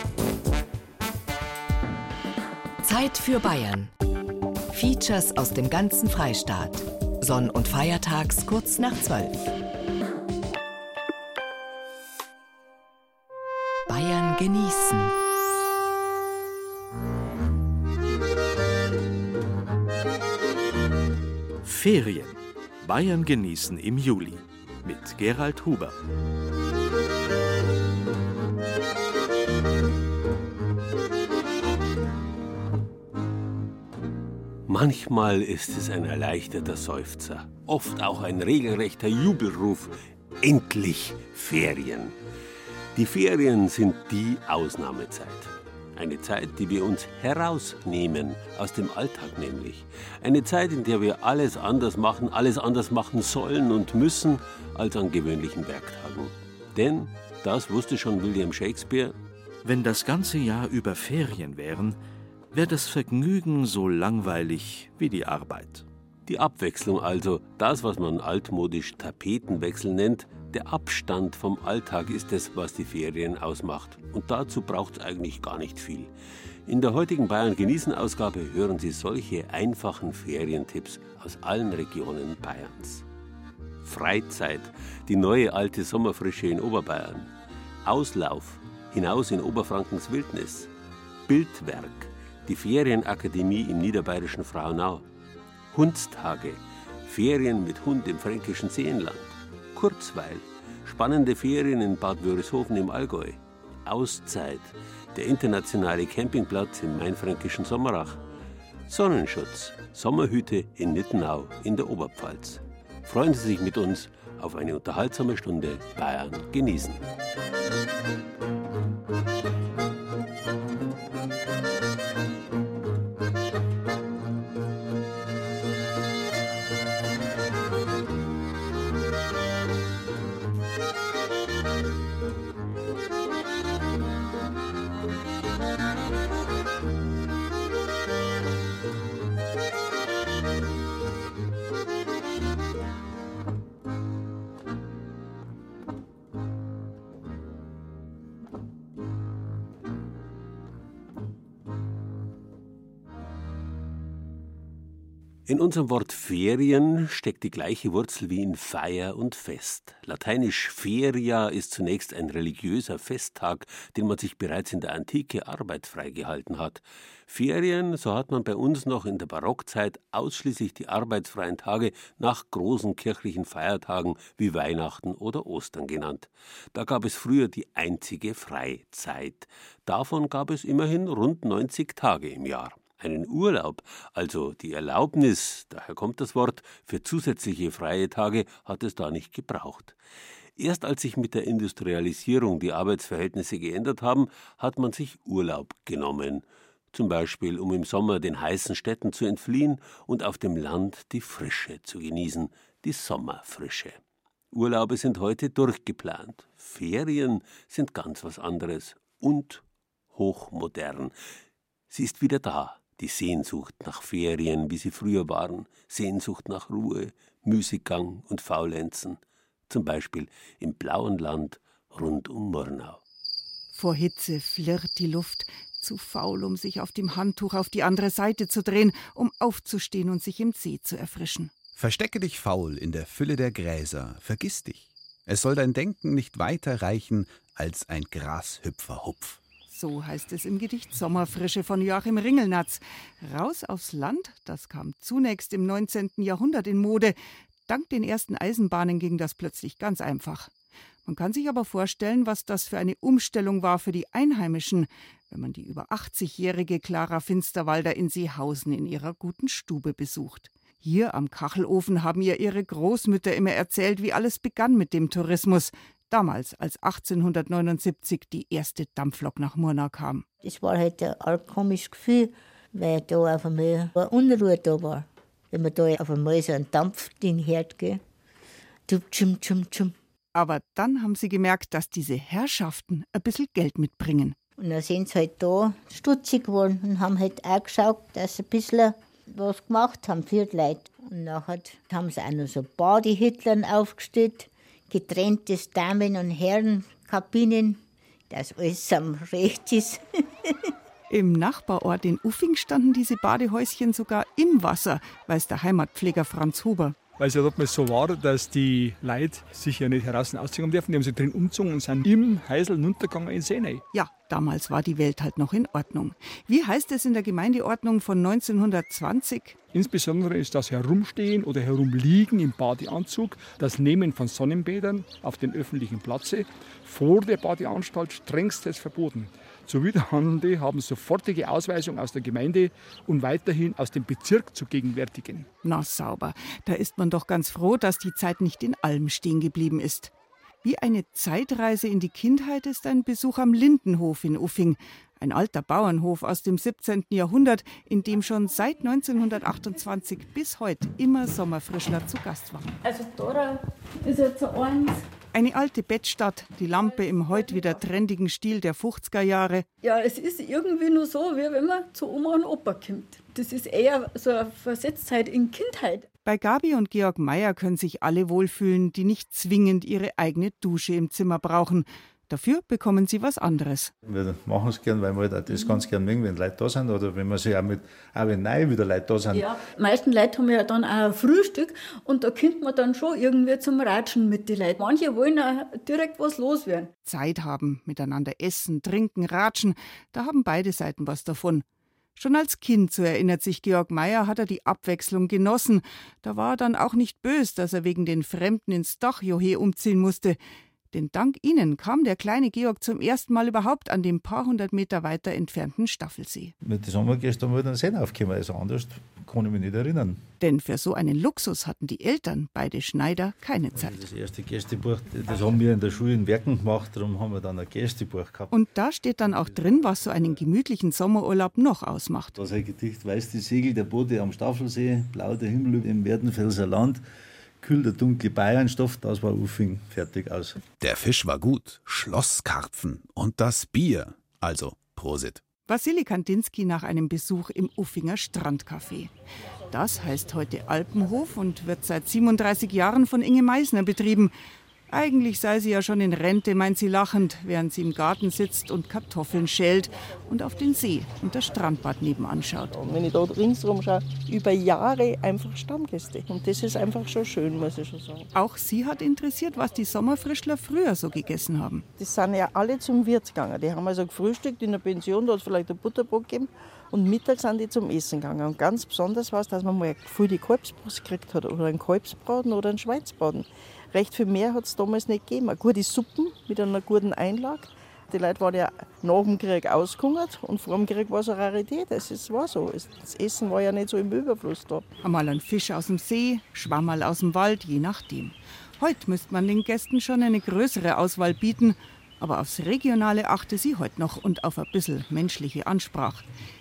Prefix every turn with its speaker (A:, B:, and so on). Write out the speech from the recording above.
A: Zeit für Bayern. Features aus dem ganzen Freistaat. Sonn- und Feiertags kurz nach 12. Bayern genießen.
B: Ferien. Bayern genießen im Juli mit Gerald Huber.
C: Manchmal ist es ein erleichterter Seufzer, oft auch ein regelrechter Jubelruf. Endlich Ferien. Die Ferien sind die Ausnahmezeit. Eine Zeit, die wir uns herausnehmen, aus dem Alltag nämlich. Eine Zeit, in der wir alles anders machen, alles anders machen sollen und müssen als an gewöhnlichen Werktagen. Denn, das wusste schon William Shakespeare,
B: wenn das ganze Jahr über Ferien wären, wäre das Vergnügen so langweilig wie die Arbeit.
C: Die Abwechslung also, das, was man altmodisch Tapetenwechsel nennt, der Abstand vom Alltag ist es, was die Ferien ausmacht. Und dazu braucht es eigentlich gar nicht viel. In der heutigen Bayern genießen Ausgabe hören Sie solche einfachen Ferientipps aus allen Regionen Bayerns. Freizeit, die neue alte Sommerfrische in Oberbayern. Auslauf, hinaus in Oberfrankens Wildnis. Bildwerk, die Ferienakademie im niederbayerischen Frauenau. Hundstage, Ferien mit Hund im fränkischen Seenland. Kurzweil, spannende Ferien in Bad Wörishofen im Allgäu. Auszeit, der internationale Campingplatz im mainfränkischen Sommerach. Sonnenschutz, Sommerhüte in Nittenau in der Oberpfalz. Freuen Sie sich mit uns auf eine unterhaltsame Stunde Bayern genießen. In unserem Wort Ferien steckt die gleiche Wurzel wie in Feier und Fest. Lateinisch feria ist zunächst ein religiöser Festtag, den man sich bereits in der Antike arbeitsfrei gehalten hat. Ferien, so hat man bei uns noch in der Barockzeit ausschließlich die arbeitsfreien Tage nach großen kirchlichen Feiertagen wie Weihnachten oder Ostern genannt. Da gab es früher die einzige Freizeit. Davon gab es immerhin rund 90 Tage im Jahr. Einen Urlaub, also die Erlaubnis, daher kommt das Wort, für zusätzliche freie Tage hat es da nicht gebraucht. Erst als sich mit der Industrialisierung die Arbeitsverhältnisse geändert haben, hat man sich Urlaub genommen. Zum Beispiel, um im Sommer den heißen Städten zu entfliehen und auf dem Land die Frische zu genießen, die Sommerfrische. Urlaube sind heute durchgeplant. Ferien sind ganz was anderes und hochmodern. Sie ist wieder da, die Sehnsucht nach Ferien, wie sie früher waren, Sehnsucht nach Ruhe, Müßiggang und Faulenzen, zum Beispiel im blauen Land rund um Murnau.
D: Vor Hitze flirrt die Luft, zu faul, um sich auf dem Handtuch auf die andere Seite zu drehen, um aufzustehen und sich im See zu erfrischen.
E: Verstecke dich faul in der Fülle der Gräser, vergiss dich. Es soll dein Denken nicht weiter reichen als ein Grashüpferhupf.
D: So heißt es im Gedicht Sommerfrische von Joachim Ringelnatz. Raus aufs Land, das kam zunächst im 19. Jahrhundert in Mode. Dank den ersten Eisenbahnen ging das plötzlich ganz einfach. Man kann sich aber vorstellen, was das für eine Umstellung war für die Einheimischen, wenn man die über 80-jährige Clara Finsterwalder in Seehausen in ihrer guten Stube besucht. Hier am Kachelofen haben ihr ihre Großmütter immer erzählt, wie alles begann mit dem Tourismus, damals, als 1879 die erste Dampflok nach Murnau kam.
F: Das war halt ein komisches Gefühl, weil da auf einmal eine Unruhe da war. Wenn man da auf einmal so ein Dampfding hört, gell. Tschum, tschum, tschum.
D: Aber dann haben sie gemerkt, dass diese Herrschaften ein bisschen Geld mitbringen.
F: Und dann sind sie halt da stutzig geworden und haben halt auch geschaut, dass sie ein bisschen was gemacht haben für die Leute. Und nachher haben sie auch noch so Badehitler aufgestellt getrenntes Damen- und Herrenkabinen, dass alles am Recht ist.
D: Im Nachbarort in Uffing standen diese Badehäuschen sogar im Wasser, weiß der Heimatpfleger Franz Huber.
G: Weil es ja damals so war, dass die Leute sich ja nicht heraus ausziehen dürfen. Die haben sich drin umgezogen und sind im Heisel runtergegangen in See rein.
D: Ja, damals war die Welt halt noch in Ordnung. Wie heißt es in der Gemeindeordnung von 1920?
G: Insbesondere ist das Herumstehen oder Herumliegen im Badeanzug, das Nehmen von Sonnenbädern auf den öffentlichen Platze vor der Badeanstalt strengstens verboten. Zuwiderhandelnde haben sofortige Ausweisung aus der Gemeinde und weiterhin aus dem Bezirk zu gegenwärtigen.
D: Na sauber, da ist man doch ganz froh, dass die Zeit nicht in allem stehen geblieben ist. Wie eine Zeitreise in die Kindheit ist ein Besuch am Lindenhof in Uffing, ein alter Bauernhof aus dem 17. Jahrhundert, in dem schon seit 1928 bis heute immer Sommerfrischler zu Gast waren.
H: Also da ist jetzt eins.
D: Eine alte Bettstadt, die Lampe im heute wieder trendigen Stil der 50er Jahre.
H: Ja, es ist irgendwie nur so, wie wenn man zu Oma und Opa kommt. Das ist eher so eine Versetztheit in Kindheit.
D: Bei Gabi und Georg Meyer können sich alle wohlfühlen, die nicht zwingend ihre eigene Dusche im Zimmer brauchen. Dafür bekommen sie was anderes.
I: Wir machen es gern, weil wir halt das ganz gern mögen, wenn Leute da sind oder wenn wir sich auch mit, auch wenn neu wieder Leute da sind.
H: Ja, die meisten Leute haben ja dann auch ein Frühstück und da kommt man dann schon irgendwie zum Ratschen mit den Leuten. Manche wollen auch direkt was loswerden.
D: Zeit haben, miteinander essen, trinken, ratschen, da haben beide Seiten was davon. Schon als Kind, so erinnert sich Georg Meyer, hat er die Abwechslung genossen. Da war er dann auch nicht bös, dass er wegen den Fremden ins Dachjohe umziehen musste. Denn dank ihnen kam der kleine Georg zum ersten Mal überhaupt an dem paar hundert Meter weiter entfernten Staffelsee.
I: Mit den Sommergästen haben wir dann Seen aufgekommen, also anders kann ich mich nicht erinnern.
D: Denn für so einen Luxus hatten die Eltern, beide Schneider, keine Zeit.
I: Das erste Gästebuch, das haben wir in der Schule in Werken gemacht, darum haben wir dann ein Gästebuch gehabt.
D: Und da steht dann auch drin, was so einen gemütlichen Sommerurlaub noch ausmacht.
I: Das ein Gedicht, weiß die Segel der Boote am Staffelsee, blau der Himmel im Werdenfelser Land, kühl der dunkle Bayernstoff, das war Uffing, fertig aus.
E: Der Fisch war gut, Schlosskarpfen und das Bier. Also, Prosit.
D: Wassili Kandinsky nach einem Besuch im Uffinger Strandcafé. Das heißt heute Alpenhof und wird seit 37 Jahren von Inge Meisner betrieben. Eigentlich sei sie ja schon in Rente, meint sie lachend, während sie im Garten sitzt und Kartoffeln schält und auf den See und das Strandbad nebenan schaut.
J: Und wenn ich dort ringsherum schaue, über Jahre einfach Stammgäste. Und das ist einfach schon schön, muss ich schon sagen.
D: Auch sie hat interessiert, was die Sommerfrischler früher so gegessen haben.
J: Die sind ja alle zum Wirt gegangen. Die haben also gefrühstückt in der Pension, da hat es vielleicht ein Butterbrot gegeben. Und mittags sind die zum Essen gegangen. Und ganz besonders war es, dass man mal eine gefühlte Kalbsbrust gekriegt hat oder einen Kalbsbraten oder einen Schweizbraten. Recht viel mehr hat es damals nicht gegeben. Eine gute Suppen mit einer guten Einlage. Die Leute waren ja nach dem Krieg ausgehungert und vor dem Krieg war es eine Rarität. Es ist- war so. Das Essen war ja nicht so im Überfluss da.
D: Einmal ein Fisch aus dem See, Schwammerl aus dem Wald, je nachdem. Heute müsste man den Gästen schon eine größere Auswahl bieten, aber aufs Regionale achte sie heute noch und auf ein bisschen menschliche Ansprache.